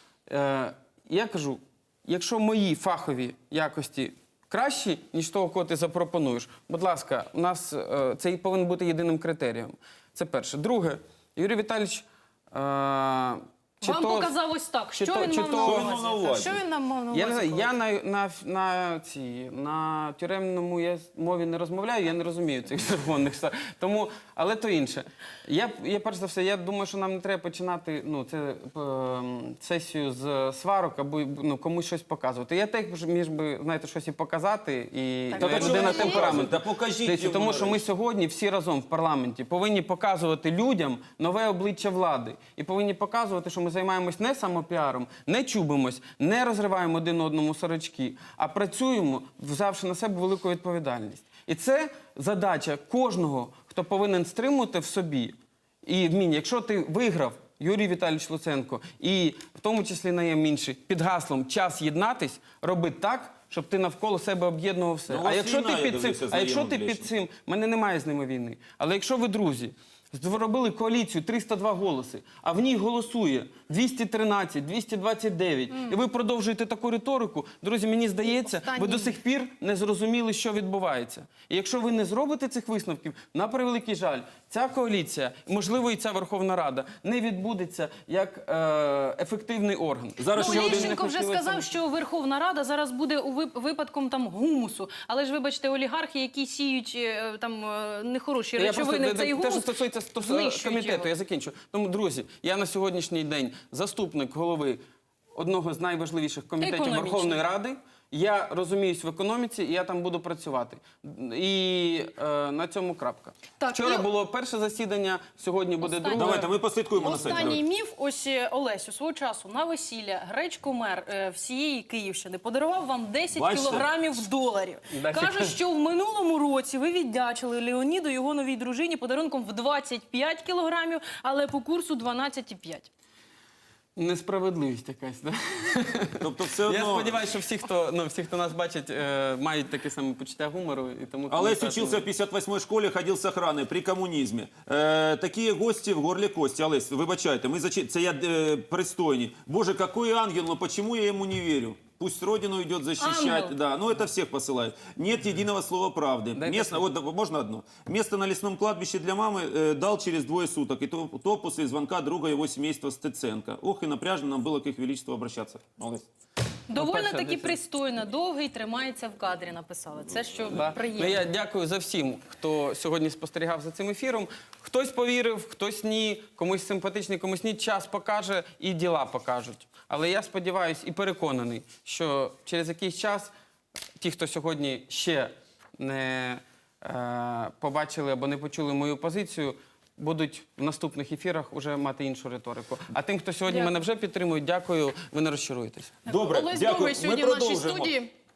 е, я кажу, якщо мої фахові якості кращі, ніж того, кого ти запропонуєш, будь ласка, у нас е, це і повинен бути єдиним критерієм. Це перше. Друге, Юрій Віталійович. Е, чи Вам то- показав ось так. чи Що то- він чи мав то- Що він мав на увазі? увазі? Що він нам мав на увазі? Я не знаю, я на, на, на, ці, на тюремному я мові не розмовляю, я не розумію цих законних. ста- Тому, але то інше. Я, я перш за все, я думаю, що нам не треба починати ну, це, ем, сесію з сварок або ну, комусь щось показувати. Я теж між би, знаєте, щось і показати, і Так, ну, а я людина ви. Та покажіть Дивіться, йому тому що ми нарешті. сьогодні всі разом в парламенті повинні показувати людям нове обличчя влади і повинні показувати, що ми займаємось не самопіаром, не чубимось, не розриваємо один одному сорочки, а працюємо, взявши на себе велику відповідальність. І це задача кожного, хто повинен стримувати в собі і вміння. Якщо ти виграв. Юрій Віталійович Луценко, і в тому числі наєм інші, під гаслом час єднатись, роби так, щоб ти навколо себе об'єднував все. Ну, а якщо ти під цим, а якщо ти під цим, в мене немає з ними війни. Але якщо ви друзі, Зробили коаліцію 302 голоси, а в ній голосує 213, 229. І ви продовжуєте таку риторику. Друзі, мені здається, ви до сих пір не зрозуміли, що відбувається. І якщо ви не зробите цих висновків, на превеликий жаль, ця коаліція, можливо, і ця Верховна Рада не відбудеться як е, ефективний орган. Зараз Ну, ще Лещенко вже сказав, що Верховна Рада зараз буде у вип- випадком там гумусу. Але ж вибачте, олігархи, які сіють е, там е, нехороші Я речовини, в цей те, гумус, стосується стос- комітету, його. я закінчу. Тому, друзі, я на сьогоднішній день заступник голови одного з найважливіших комітетів Верховної Ради. Я розуміюсь в економіці, і я там буду працювати. І е, на цьому крапка. Так, Вчора і- було перше засідання, сьогодні буде Останнє. друге. Давайте ми послідкуємо на сайті. Останній міф, ось е, Олесю, свого часу на весілля гречкомер е, всієї Київщини подарував вам 10 Бачите? кілограмів доларів. Каже, що в минулому році ви віддячили Леоніду його новій дружині подарунком в 25 кілограмів, але по курсу 12,5. Несправедливість якась. Да? Тобто все Я сподіваюся, що всі, хто ну всі, хто нас бачить, е, мають таке саме почуття гумору і тому Олесь коментар- учился в 58-й школі, ходив з охрани при комунізмі. Е, такі гості в горлі кості. Олесь, вибачайте, ми зач... це я е, пристойні. Боже, який ангел, ну почему я йому не верю? Пусть Родину идет защищать. Ангел. Да, ну это всех посылает. Нет единого слова правды. Дай Местно, вот да, можно одно. Место на лесном кладбище для мамы э, дал через двое суток. И то, то после звонка друга его семейства Стеценко. Ох, и напряжно нам было к их величеству обращаться. Молодец. Довольно таки пристойно, довгий тримається в кадрі. Написали. Це що Да. приємно. Ну, я дякую за всім, хто сьогодні спостерігав за цим ефіром. Хтось повірив, хтось ні, комусь симпатичний, комусь ні. Час покаже і діла покажуть. Але я сподіваюся і переконаний, що через якийсь час ті, хто сьогодні ще не е, побачили або не почули мою позицію. Будуть в наступних ефірах уже мати іншу риторику. А тим, хто сьогодні Дякую. мене вже підтримують, дякую. Ви не розчаруєтесь. Добре, Олесь дякую. Довгий Ми сьогодні в нашій продовжимо. студії.